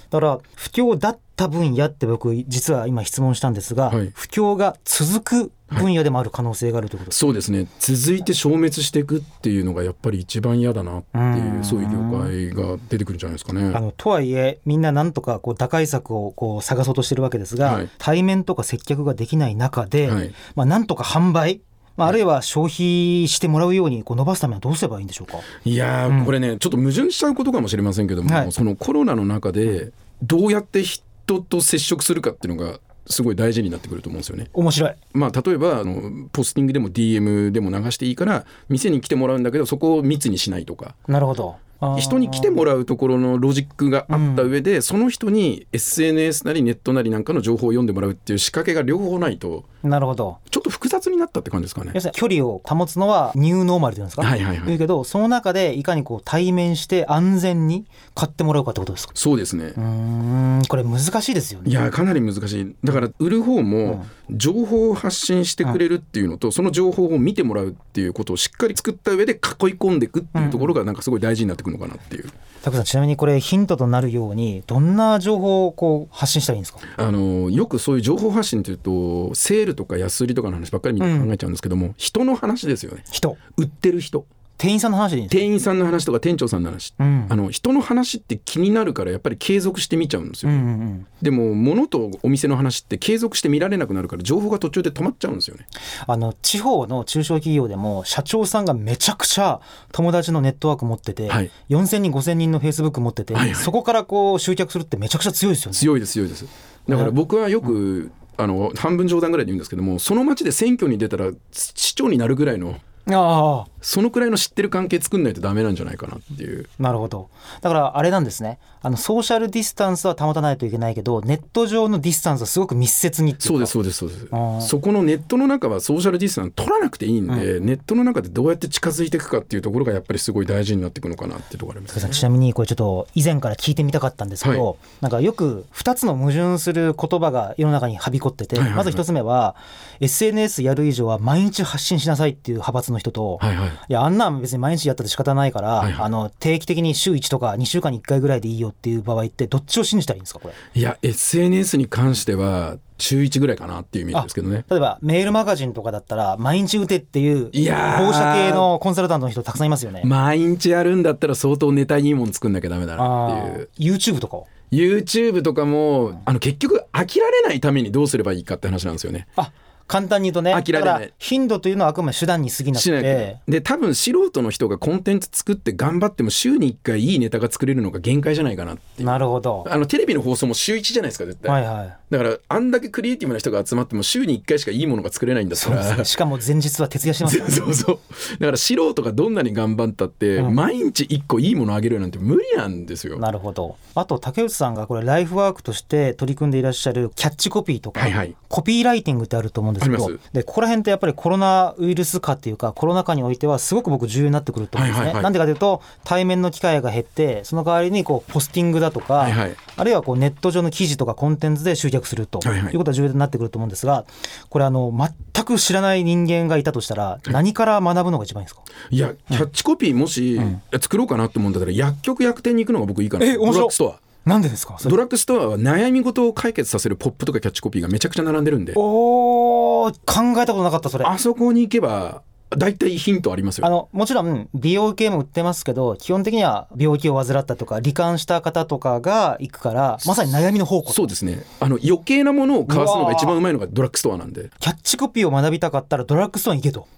だから不況だった分野って僕実は今質問したんですが、はい不況が続く分野でもある可能性があるということです、そうですね続いて消滅していくっていうのがやっぱり一番嫌だなっていううんそういう業界が出てくるんじゃないですかね。あのとはいえみんななんとかこう打開策をこう探そうとしてるわけですが、はい対面とか接客ができない中で、はいまあ、なんとか販売、まあ、あるいは消費してもらうようにこう伸ばすためにはどうすればいいんでしょうか、いやー、これねちょっと矛盾しちゃうことかもしれませんけども、はいそのコロナの中でどうやって人と接触するかっていうのがすごい大事になってくると思うんですよね。面白いまあ、例えばあのポスティングでも DM でも流していいから店に来てもらうんだけどそこを密にしないとかなるほどあー人に来てもらうところのロジックがあった上で、その人に SNS なりネットなりなんかの情報を読んでもらうっていう仕掛けが両方ないとなるほどちょっと複雑になったって感じですかね要。するに距離を保つのはニューノーマルというんですか、はいはいはい言うけどその中でいかにこう対面して安全に買ってもらうかってことですかそうですねうーんこれ難しいですよねいやかなり難しいだから売る方も情報を発信してくれるっていうのと、その情報を見てもらうっていうことをしっかり作った上で囲い込んでいくっていうところがなんかすごい大事になってくるのかなっていう。タクさんちなみにこれヒントとなるようにどんな情報をこう発信したらいいんですかあのよくそういう情報発信というとセールとか安売りとかの話ばっかりみんな考えちゃうんですけども、人の話ですよね人売ってる人店員さんの話でいいんです店員さんの話とか店長さんの話、かうんあの人の話って気になるからやっぱり継続して見ちゃうんですうよ、んうんうん、でも物とお店の話って継続して見られなくなるから情報が途中で止まっちゃうんですよねあの地方の中小企業でも社長さんがめちゃくちゃ友達のネットワーク持ってて、はい4,000人5,000人のフェイスブック持ってて、はいはいそこからこう集客するってめちゃくちゃ強いですよね。強いです強いですだから僕はよく、あの半分冗談ぐらいで言うんですけどもその町で選挙に出たら市長になるぐらいのああそのくらいの知ってる関係作んないとダメなんじゃないかなっていうなるほどだからあれなんですねあのソーシャルディスタンスは保たないといけないけどネット上のディスタンスはすごく密接にっていそうかうですそうですそうであーすそこのネットの中はソーシャルディスタンス取らなくていいんで、ネットの中でどうやって近づいていくかっていうところがやっぱりすごい大事になっていくのかなっていうところありま塚すさんね。ちなみにこれちょっと以前から聞いてみたかったんですけど、はなんかよく2つの矛盾する言葉が世の中にはびこってて、はいはいはいまず1つ目は SNS やる以上は毎日発信しなさいっていう派閥の人と、はいはいいやあんなん別に毎日やったって仕方ないから、はいはいあの定期的に週1とか2週間に1回ぐらいでいいよっていう場合ってどっちを信じたらいいんですかこれいや SNS に関しては中1ぐらいかなっていうイメージですけどね。例えばメールマガジンとかだったら毎日打てっていういやー放射系のコンサルタントの人たくさんいますよね。毎日やるんだったら相当ネタいいもん作んなきゃダメだなっていうあー YouTube とかを YouTube とかもあの結局飽きられないためにどうすればいいかって話なんですよね。あ簡単に言うとね飽きられないだから頻度というのはあくまで手段に過ぎなくしないてで多分素人の人がコンテンツ作って頑張っても週に1回いいネタが作れるのが限界じゃないかなっていうなるほどあのテレビの放送も週1じゃないですか絶対、はいはいだからあんだけクリエイティブな人が集まっても週に1回しかいいものが作れないんだったそうです ねらしかも前日は徹夜してますからそうそうだから素人がどんなに頑張ったって、うん毎日1個いいものあげるなんて無理なんですよなるほどあと竹内さんがこれライフワークとして取り組んでいらっしゃるキャッチコピーとか、はいはいコピーライティングってあると思うんですけあどりまでここら辺ってやっぱりコロナウイルス禍っていうかコロナ禍においてはすごく僕重要になってくると思うんですね、はいはいはいなんでかというと対面の機会が減ってその代わりにこうポスティングだとか、はいはいあるいはこうネット上の記事とかコンテンツで集客すると、はいいはいうことは重要になってくると思うんですがこれあの全く知らない人間がいたとしたら何から学ぶのが一番いいですか、いやキャッチコピーもし、作ろうかなって思うんだったら薬局薬店に行くのが僕いいかなえ面白いドラッグストなんでですかアそれドラッグストアは悩み事を解決させるポップとかキャッチコピーがめちゃくちゃ並んでるんでおー考えたことなかったそれあそこに行けば大体ヒントありますよあのもちろん美容系も売ってますけど基本的には病気を患ったとか罹患した方とかが行くからまさに悩みの宝庫そうですねあの余計なものを買わすのが一番うまいのがドラッグストアなんでキャッチコピーを学びたかったらドラッグストアに行けと